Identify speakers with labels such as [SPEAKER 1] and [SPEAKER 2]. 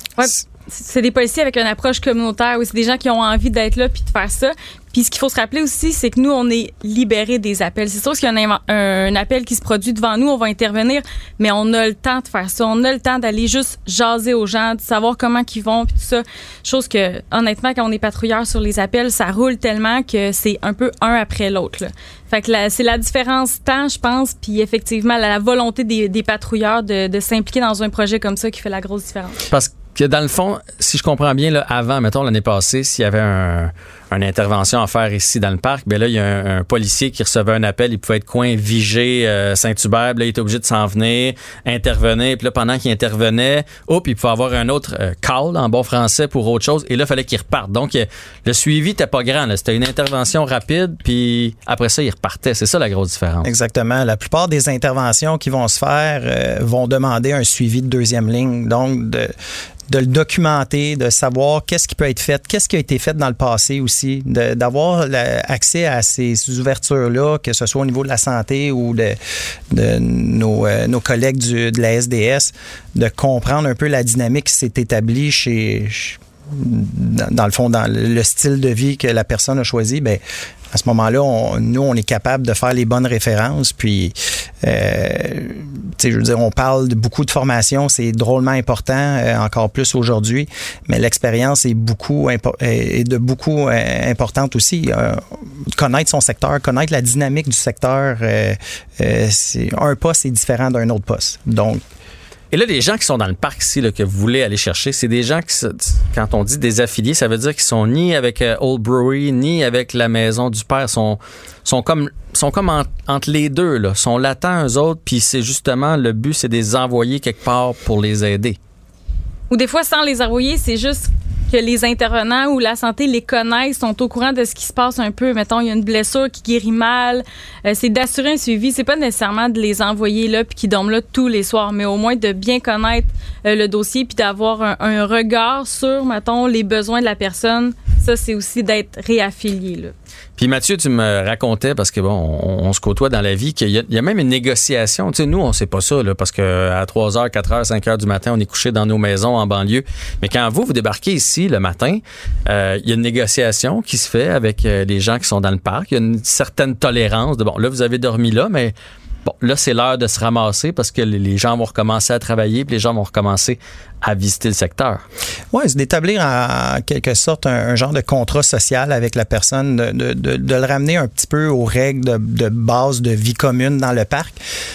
[SPEAKER 1] Ouais c'est des policiers avec une approche communautaire, c'est des gens qui ont envie d'être là puis de faire ça. Puis ce qu'il faut se rappeler aussi, c'est que nous, on est libérés des appels. C'est sûr qu'il y a un, appel qui se produit devant nous, on va intervenir, mais on a le temps de faire ça. On a le temps d'aller juste jaser aux gens, de savoir comment ils vont, puis tout ça. Chose que, honnêtement, quand on est patrouilleur sur les appels, ça roule tellement que c'est un peu un après l'autre. Fait que c'est la différence temps, je pense, puis effectivement, la, volonté des, patrouilleurs de, de s'impliquer dans un projet comme ça qui fait la grosse différence.
[SPEAKER 2] Parce que dans le fond, si je comprends bien, là, avant, mettons l'année passée, s'il y avait un, une intervention à faire ici dans le parc, ben là, il y a un, policier qui recevait un appel, il pouvait être coin Vigé, euh, Saint-Hubert, là, il était obligé de s'en venir, intervenir, puis là, pendant qu'il intervenait, hop, il pouvait avoir un autre euh, call en bon français pour autre chose, et là, il fallait qu'il reparte. Donc, euh, le suivi n'était pas grand, c'était une intervention rapide, puis après ça, il repartait. C'est ça la grosse différence.
[SPEAKER 3] Exactement. La plupart des interventions qui vont se faire vont demander un suivi de deuxième ligne, donc de de le documenter, de savoir qu'est-ce qui peut être fait, qu'est-ce qui a été fait dans le passé aussi, d'avoir accès à ces, ouvertures-là, que ce soit au niveau de la santé ou de, euh, nos, collègues de la SDS, de comprendre un peu la dynamique qui s'est établie chez, dans, le fond, dans le style de vie que la personne a choisi, ben à ce moment-là, nous, on est capable de faire les bonnes références. Puis, euh, je veux dire, on parle de beaucoup de formation, c'est drôlement important, euh, encore plus aujourd'hui, mais l'expérience est beaucoup est de beaucoup euh, importante aussi. Euh, connaître son secteur, connaître la dynamique du secteur, un poste est différent d'un autre poste. Donc,
[SPEAKER 2] et là, les gens qui sont dans le parc ici, là, que vous voulez aller chercher, c'est des gens qui, quand on dit des affiliés, ça veut dire qu'ils sont ni avec euh, Old Brewery, ni avec la maison du père, sont, sont comme, sont comme entre les deux, là, sont latents eux autres, puis c'est justement le but, c'est de les envoyer quelque part pour les aider.
[SPEAKER 1] Ou des fois, sans les envoyer, c'est juste que les intervenants ou la santé les connaissent, sont au courant de ce qui se passe un peu. Mettons, il y a une blessure qui guérit mal. Euh, c'est d'assurer un suivi. C'est pas nécessairement de les envoyer là puis qu'ils dorment là tous les soirs, mais au moins de bien connaître euh, le dossier puis d'avoir un, un, regard sur, mettons, les besoins de la personne. Ça, c'est aussi d'être réaffilié.
[SPEAKER 2] Puis Mathieu, tu me racontais, parce que bon, on, se côtoie dans la vie, qu'il y, a même une négociation. Tu nous, on sait pas ça, parce que à 3 h, 4 h, 5 h du matin, on est couché dans nos maisons en banlieue. Mais quand vous, vous débarquez ici le matin, euh, il y a une négociation qui se fait avec euh, les gens qui sont dans le parc. Il y a une certaine tolérance de, bon, là, vous avez dormi là, mais Bon, là, c'est l'heure de se ramasser parce que les gens vont recommencer à travailler, puis les gens vont recommencer à visiter le secteur.
[SPEAKER 3] Oui, c'est d'établir en quelque sorte un, genre de contrat social avec la personne, de, le ramener un petit peu aux règles de, base de vie commune dans le parc.